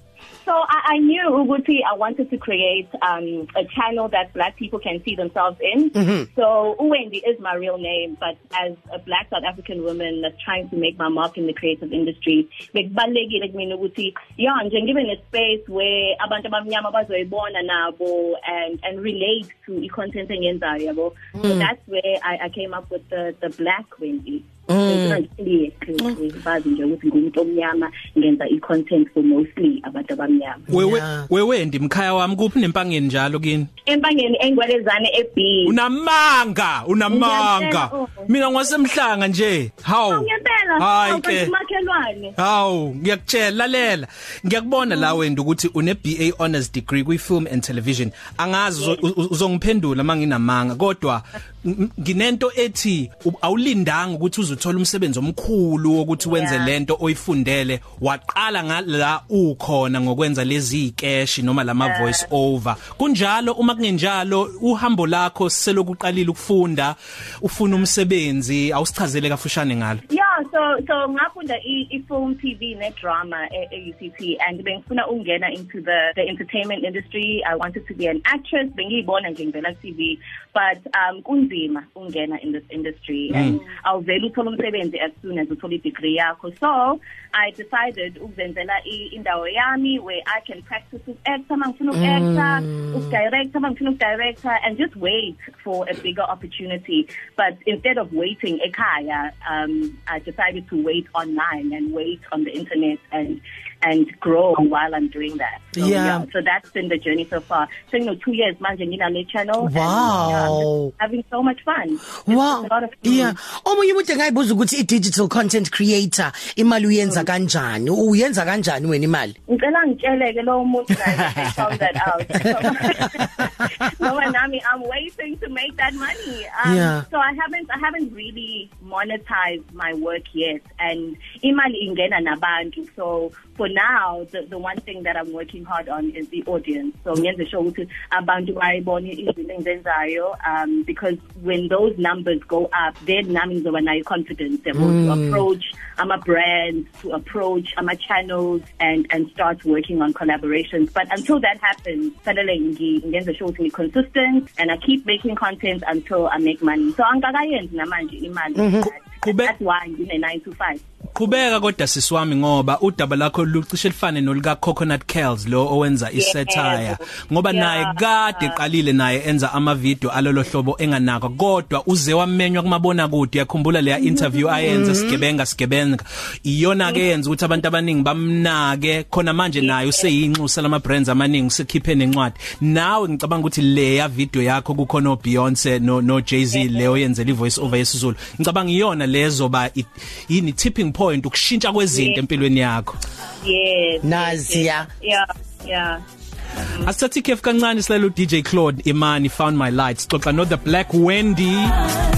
So I, I knew Uguti, I wanted to create um, a channel that black people can see themselves in. Mm-hmm. So Uwendi is my real name, but as a black South African woman that's trying to make my mark in the creative industry, bekubalekile kumina ukuthi yeah nje ngibe nespace where abantu abamnyama bazoyibona nabo and and relate to i-content engiyenzayo yabo. So that's where I, I came up with the the black Wendy. Ngicela bazi nje ukuthi ngumuntu omnyama ngenza i-content for mostly abantu abamnyama. wewe Yeah. wewe ndimkhaya wami kuphi nempangeni njalo kini Empangeni engwelezane eB. unamanga unamanga Ngiyamtshela, oh. mina ngwasemhlanga nje hawu Ngempela, hayi ke makhelwane. Hawu ngiyakutshela lalela. Ngiyakubona la wena ukuthi une BA honors degree kwi film and television. Angazi uzongiphendula manginamanga kodwa nginento ethi awulindanga ukuthi uzothola umsebenzi omkhulu wokuthi wenze lento oyifundele. Waqala ngala ukhona ngokwenza lezi ikeshi noma lama voice over. Kunjalo uma kungenjalo uhambo lakho selokuqalile ukufunda ufuna umsebenzi awusichazele kafushane ngalo. Yeah, so so ngafunda i, i film TV ne drama e, e UCT and bengifuna ukungena into the the entertainment industry. I wanted to be an actress. Bengiyibona nje ngivela ku TV, but um kunzima ukungena in this industry and awuvela uthola umsebenzi as soon as uthola degree yakho. So I decided ukuzenzela i- indawo yami where I can practice with actor, mangifuna ukactor, ukdirector, mangifuna ukdirector and just wait for a bigger opportunity. But instead of waiting ekhaya, um I decided to wait online and wait on the internet and and grow while I'm doing that. So, Yeah. So that's been the journey so far. So you know 2 years manje nginale channel and, Wow. yeah, I'm just having so much fun. It's Wow. a lot of fun. Yeah. Omunye umuntu engayibuza ukuthi i digital content creator imali uyenza kanjani? Uyenza kanjani wena imali? ngicela ngitsheleke lo muntu guys found that out no nami i'm waiting to make that money um, Yeah. so i haven't i haven't really monetized my work yet and imali ingena nabantu so for now the the one thing that i'm working hard on is the audience. So ngenze sure ukuthi abantu bayibone izinto engizenzayo um because when those numbers go up then nami ngizoba nayo confidence yabo to approach ama brands to approach ama channels and and start working on collaborations. But until that happens fanele ngenze sure ukuthi consistent and i keep making content until i make money. So angakayenzi namanje imali. Qhube- that's why ngine 9 to 5 qhubeka kodwa sisiwami ngoba udaba lakho lucishe lifane nolika Coconut Kells lo owenza isatire ngoba naye kade eqalile naye enza ama video alolo hlobo enganaka kodwa uze wamenywa kumabona kude yakhumbula leya interview ayenza sigebenga sigebenga. Iyona ke yenza ukuthi abantu abaningi bamnake. Khona manje naye useyinxusa lama brands amaningi sekhiphe nencwadi. Nawe ngicabanga ukuthi leya video yakho kukhona Beyonce no no Jay-Z leyo yenzela ivoice over yesizulu. Ngicabanga iyona lezo ba yini tipping point ukushintsha kwezinto empilweni yakho. Yes Naziya. yeah yeah. Asithatha ikhefu kancane silalela uDJ Claude Imani found my light xoxa no the black Wendy.